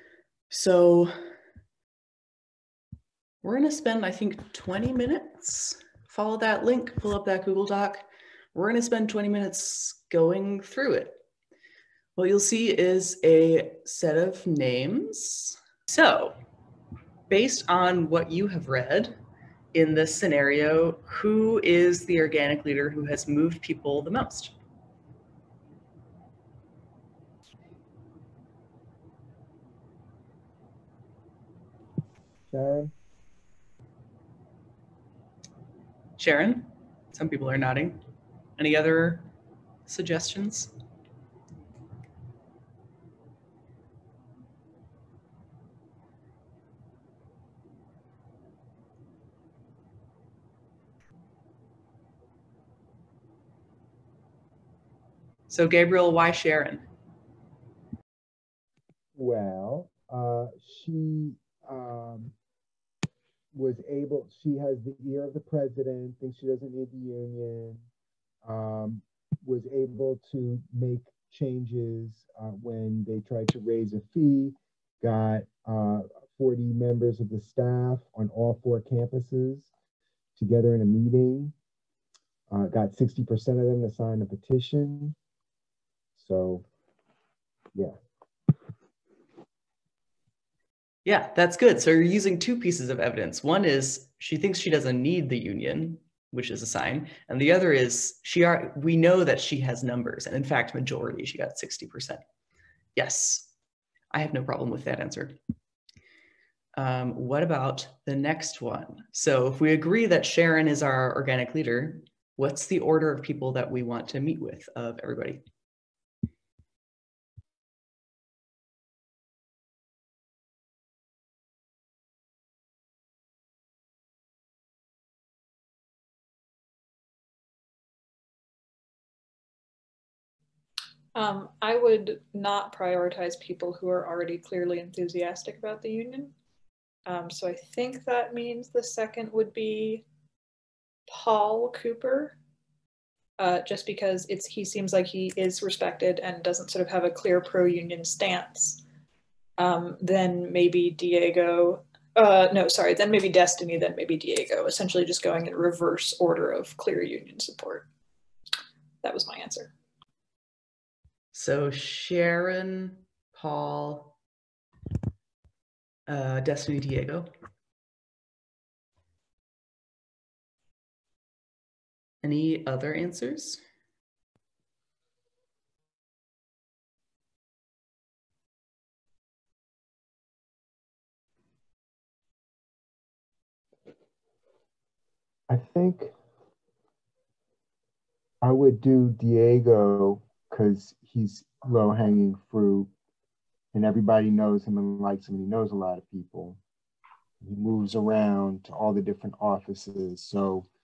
So we're gonna spend, I think, 20 minutes. Follow that link, pull up that Google Doc. We're gonna spend 20 minutes going through it. What you'll see is a set of names. So based on what you have read in this scenario, who is the organic leader who has moved people the most? Sharon. Sharon? Some people are nodding. Any other suggestions? So Gabriel, why Sharon? Well, uh, she um, was able, she has the ear of the president, thinks she doesn't need the union, um, was able to make changes uh, when they tried to raise a fee, got uh, 40 members of the staff on all four campuses together in a meeting, uh, got 60% of them to sign a petition. So Yeah. Yeah, that's good. So you're using two pieces of evidence. One is she thinks she doesn't need the union, which is a sign, and the other is she are we know that she has numbers, and in fact, majority she got sixty percent. Yes, I have no problem with that answer. Um, what about the next one? So if we agree that Sharon is our organic leader, what's the order of people that we want to meet with of everybody? Um, I would not prioritize people who are already clearly enthusiastic about the union. Um, so I think that means the second would be Paul Cooper, uh, just because it's he seems like he is respected and doesn't sort of have a clear pro-union stance. Um, then maybe Diego. Uh, no, sorry. Then maybe Destiny. Then maybe Diego. Essentially, just going in reverse order of clear union support. That was my answer. So Sharon, Paul, uh, Destiny, Diego. Any other answers? I think I would do Diego because he's low hanging fruit and everybody knows him and likes him and he knows a lot of people. He moves around to all the different offices. So